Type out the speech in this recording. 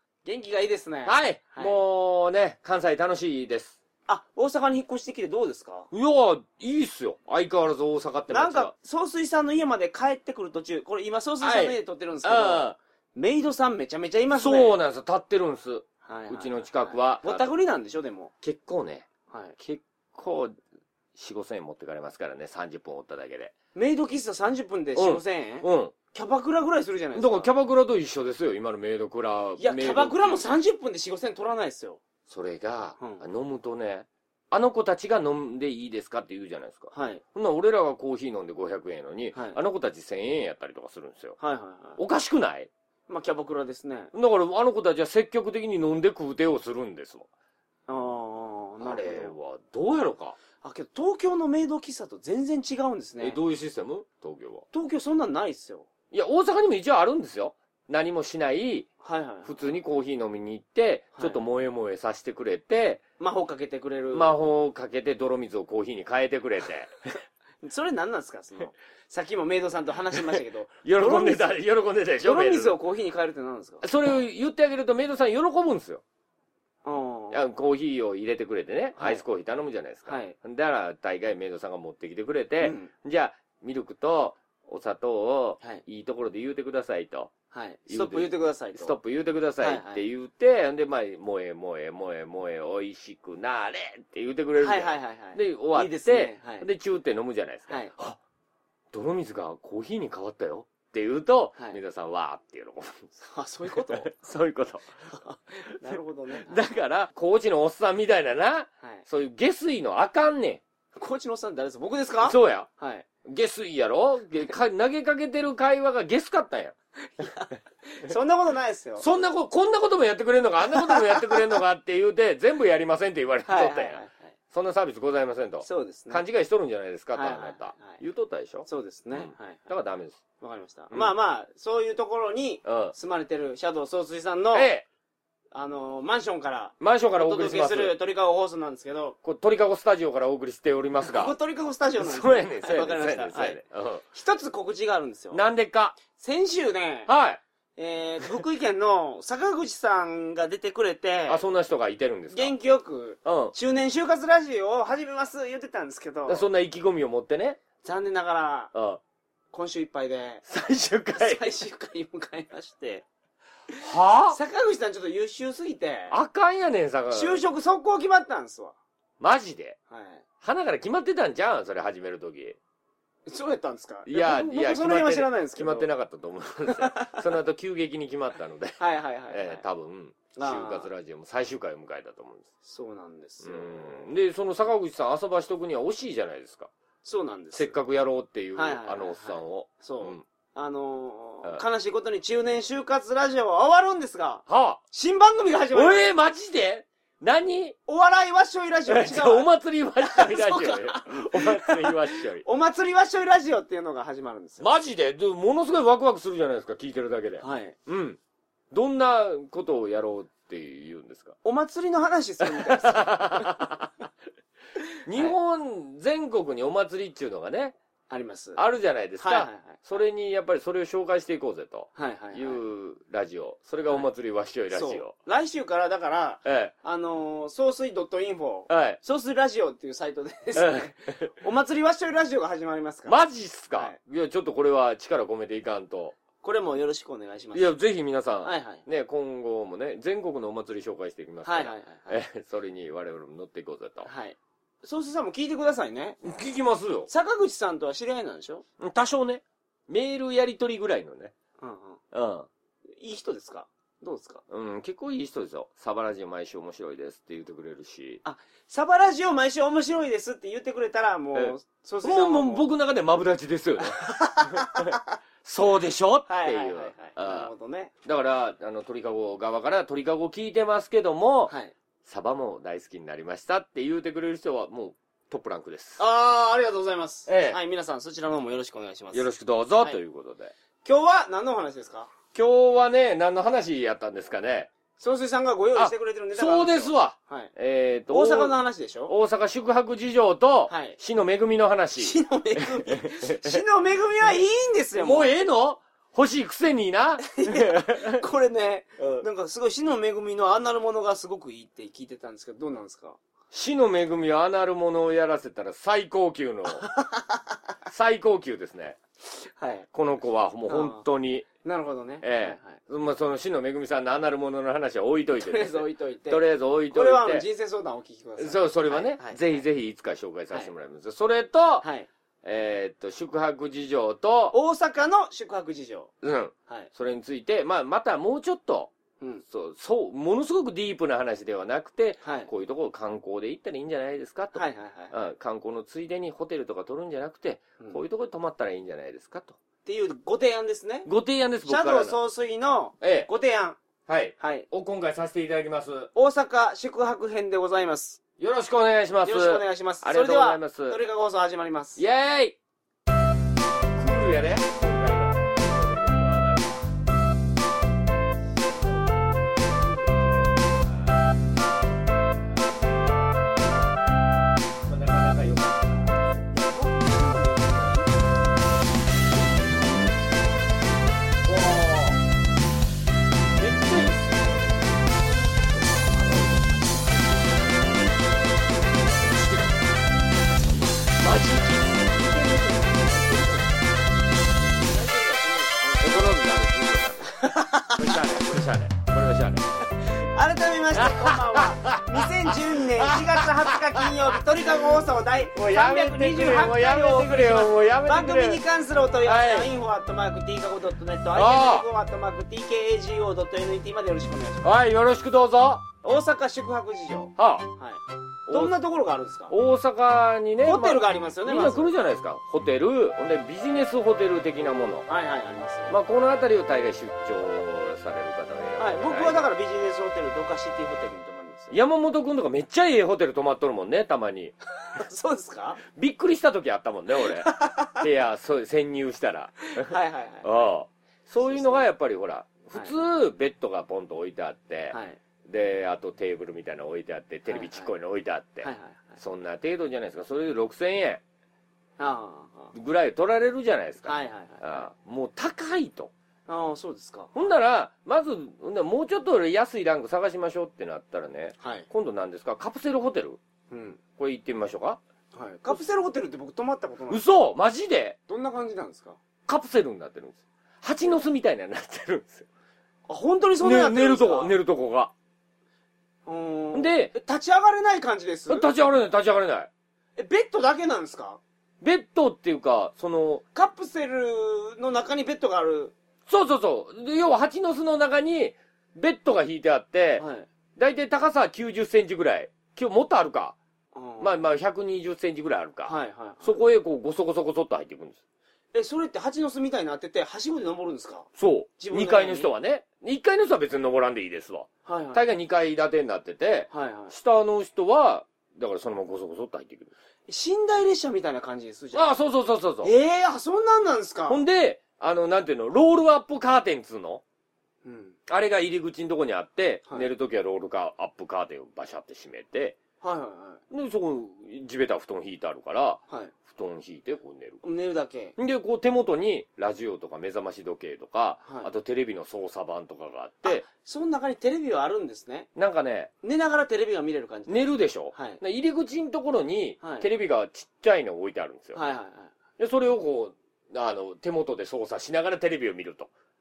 元気がいいですね。はい、はいもうね、関西楽しいです。あ、大阪に引っ越してきてどうですかいやー、いいっすよ。相変わらず大阪って街が。なんか、総帥さんの家まで帰ってくる途中、これ今、総帥さんの家で撮ってるんですけど、あメイドさんめちゃめちゃいあ、ますね。そうなんですよ。立ってるんです。はいはいうちの近くはぼったくりなんでしょ、でも。結構ね、はい。結構、4、5千円持ってかれますからね、30分おっただけで。メイド喫茶30分でう4、ん5000円、うん。キャバクラぐらいするじゃないでだすかか。らキャバクラと一緒ですよ、今のメイドクラ。いや、キメイドャバクラも30分で4、5000円取らないですよ。それが、う飲むとね、あの子たちが飲んでいいですかって言うじゃないですか。はい。ほんなら俺らがコーヒー飲んで500円やのに、はいあの子たち1000円やったりとかするんですよ。はいはいはい。おかしくないまあ、キャバクラですね。だからあの子たちは積極的に飲んで食うてをするんですわああ、なあれるほど。はどうやろか、あ、けど東京のメイド喫茶と全然違うんですね。えどういうシステム東京は東京そんなんないっすよ。いや大阪にも一応あるんですよ何もしないはいはいはい。普通にコーヒー飲みに行って、はいちょっと萌え萌えさせてくれて、魔法かけてくれる。魔法をかけて泥水をコーヒーに変えてくれてそれ何なんですかその、さっきもメイドさんと話しました けど、 喜んでた喜んでたでしょ泥水メイをコーヒーに変えるって何なんですかドそれを言ってあげるとメイドさん喜ぶんですよあいーやコーヒーを入れてくれてね、はいアイスコーヒー頼むじゃないですか、はいだから大概メイドさんが持ってきてくれうて、んじゃあミルクとお砂糖をはい。 いいところで言うてくださいと。はい。ストップ言ってくださいと。ストップ言うてくださいって言って、んで、まあ、萌え萌え萌え萌え、美味しくなれって言うてくれるじゃはんいはいはいはい。で、終わって、いいですね。はい。で、チューって飲むじゃないですか。はいあ泥水がコーヒーに変わったよって言うと、はい皆さん、わーって喜ぶ。あ、そういうこと そういうこと。なるほどね。だから、コーチのおっさんみたいなな、はい。そういう下水のあかんねコーチのおっさん誰です僕ですんか。そうや。はい。下水やろげか投げかけてる会話が下水かったんや。そんなことないですよ。そんなこ、こんなこともやってくれんのか、あんなこともやってくれんのかって言うて、 全部やりませんって言われとったはいやん。はいはいはい。そんなサービスございませんと。そうですね。勘違いしとるんじゃないですかと、はあいはいはいなた。はい言うとったでしょそうですね。うはんい。だからダメです。わかりました。うんまあまあ、そういうところにうん。住まれてるシャドウ総帥さんの、ええ、あのーマンションからマンションからおお送りし届けますす。る鳥かご放送なんですけど、これ鳥かごスタジオからお送りしておりますここが。鳥かごスタジオなんですそうやねん、はそいうやわかねりん、まそうした。やねん、そうはいやねん。う一つ告知があるんですよん。なんでか。先週ね、はい。えー、福井県の坂口さんが出てくれて、あ、そんな人がいてるんですか元気よく、う中年就活ラジオを始めます言ってたんですけどん。、そんな意気込みを持ってね。残念ながら、うん。今週いっぱいで、最終回。最終回を迎えまして、はぁ坂口さんちょっと優秀すぎて、あかんやねん、さが。就職速攻決まったんですわ。マジで。はい。花から決まってたんじゃうんそれ始めるとき。そうやったんですかいや、僕いや、僕その辺は知らないんですけ決ど。まってなかったと思うんで すよ。その後急激に決まったので、はいはいはい、はいえー、多分、あー就活ラジオも最終回を迎えたと思うんです。そうなんですよ。うんで、その坂口さん遊ばしとくには惜しいじゃないですか。そうなんです。せっかくやろうっていう、はいはいはいはいあのおっさんを。そう。うんあのーは悲しいことに中年就活ラジオは終わるんですが、は新番組があ、始まる。おえー、マジで何お笑いわっしょいラジオ違おうわ。祭りわっしょいラジオよそうか。お祭りわっしょい。お祭りわっしょいラジオっていうのが始まるんですよ。マジででもものすごいワクワクするじゃないですか、聞いてるだけで。はい。うん。どんなことをやろうって言うんですかお祭りの話するみたい です。日本全国にお祭りっていうのがね、あります。あるじゃないですか。はいはいはい。それにやっぱりそれを紹介していこうぜとはいはい、はい。いうラジオ。それがお祭りわっしょいラジそうオ。。来週からだから、えあのー、総水 .info え、はい。ソースラジオっていうサイトでですねえ、 お祭りわっしょいラジオが始まりますから、マジっすか、、はいや、ちょっとこれは力込めていかんと。これもよろしくお願いしまいす。や、ぜひ皆さん、はいはい。ね、今後もね、全国のお祭り紹介していきますから。はいはいはいはい。ええそれに我々も乗っていこうぜと。はい。ソースさんも聞いてくださいね。聞きますよ。坂口さんとは知り合いなんでしょ多少ね、メールやり取りぐらいのね。うんうん。うん。いい人ですかどうですかうん、結構いい人ですよ。サバラジオ毎週面白いですって言ってくれるし。サバラジオ毎週面白いですって言ってくれたら、もええう、ソースさんもはう、ももう僕の中でマブダチですよ ね。そうでしょってはいはいはいいうはい。。なるあほどね。だから、あの、鳥かご側から鳥かご聞いてますけども、はい。サバも大好きになりましたって言ってくれる人はもうトップランクです。あー、ありがとうございます。ええはい、皆さんそちらの方もよろしくお願いします。よろしくどうぞ、はいということで。今日は何のお話ですか今日はね、何の話やったんですかね。総帥さんがご用意してくれてるネタがあそるうんでですすよ。わ。はい。えっ、と、大阪の話でしょ大阪宿泊事情と、はい市の恵みの話。死の恵み。 死の恵みはいいんですよ、ももうう。ええの欲しいくせにな。これね、うんなんかすごい死の恵みのあんなるものがすごくいいって聞いてたんですけど、どうなんですか死の恵みをあなるものをやらせたら最高 級の、最高級ですね。はい。この子はもう本当に、なるほどね。ええ まあ、その死の恵みさんのあなるものの話は置いといとてりあでえすず置ね、いといて。 とりあえず置いとこれはあのいて。人生相談をお聞きください。そう、それはね、はいぜひぜひいつか紹介させてもらいます。それと、はい。えーっと、宿泊事情と、大阪の宿泊事情。うん、はい。それについて、まあ、またもうちょっと、うん。そう、そう、ものすごくディープな話ではなくて、はい。こういうところ観光で行ったらいいんじゃないですかと。はいはいはい。うん観光のついでにホテルとか取るんじゃなくて、うんこういうところに泊まったらいいんじゃないですかと。っていうご提案ですね。ご提案でシす、僕ャかドらウの。総帥のええ。ご提案。はい。はい。を今回させていただきます。よ大阪宿泊編でございます。ろしくお願いしよまろす。しくお願いします。ありがとうございますそれでは、トリカ放送始まります。イェーイクールやね。今回はまあなかなか良かったおーめっちゃいいっすよマジこれしゃあねこれしゃあねこれはしゃあね改めまして、こんばん 아,は。2012年4月20日金曜日、トリカゴ放送第もうやめてくれよもう328や回をおめ送てくりれしよます。もうやめ番てくれ組に関するお問い合わせは、はい info.tkago.net、あ info.tkago.net までよろしくお願いします。はいよろしくどうぞは大阪宿泊事情。あはい。どんなところがあるんですか大阪にねホテルがありまますあよね、みんまなず来るじゃないですかホテルほんでビジネスホテル的なものはいはい、あります。まあこの辺りを大概出張される方がはいい、らっしゃる僕はだからビジネスホテル、ドカシティホテルに泊まりますよ。山本君とかめっちゃいいホテル泊まっとるもんねたまに そうです かびっくりした時あったもんね 俺部屋そう潜入したらはいはいはい。ああそういうのがやっぱりほら普そうです通ベッドがポンと置いてあって、はい。であとテーブルみたいなの置いてあってテレビちっこいの置いてあって、はいはいはい。そんな程度じゃないですかそれで6000円あぐらい取られるじゃないですあ。か、はいはいはい。ああもう高いとああ、そうですか。ほんならまずほんならもうちょっと安いランク探しましょうってなったらねはい。今度何ですかカプセルホテルうん。これ行ってみましょうかはい。カプセルホテルって僕泊まったことない。嘘マジでどんな感じなんですかカプセルになってるんです蜂の巣みたいなのになってるんですよ、あ、本当にそんなねや寝るとこ寝る。るとこがうーん。でえ立ち上がれない感じです立ち上がれない立ち上がれないえ、ベッドだけなんですかベッドっていうかそのカプセルの中にベッドがある。そうそうそうで要は蜂の巣の中にベッドが引いてあって、はい。大体高さは90センチぐらい今日もっとあるか、まあうんまあ120センチぐらいあるか、はいはいはい。そこへこうゴソゴソゴソっと入っていくんですえ、それって蜂の巣みたいになってて、はしごで登るんですかそう自分の2階の人はね1階の人は別に登らんでいいですわはいはい。大概2階建てになっててはいはい。下の人はだからそのままゴソゴソっと入ってくる寝台列車みたいな感じですじゃあ。ああそうそうそうそうそうええあ、そんなんなんですかほんで、あの、なんていうの、ロールアップカーテンっつうのうん。あれが入り口のとこにあって、はい寝るときはロールカーアップカーテンをバシャって閉めて、はいはいで、そこ、地べた布団引いてあるから、はい。はい。布団引いてこう寝る。寝るだけ。んで、こう手元にラジオとか目覚まし時計とか、はいあとテレビの操作盤とかがあって、その中にテレビはあるんですね。なんかね、寝ながらテレビが見れる感じ。寝るでしょ、はいで入り口のところにはいテレビがちっちゃいのを置いてあるんですよ。はいはいはい。で、それをこう、あの、手元で操作しながらテレビを見ると。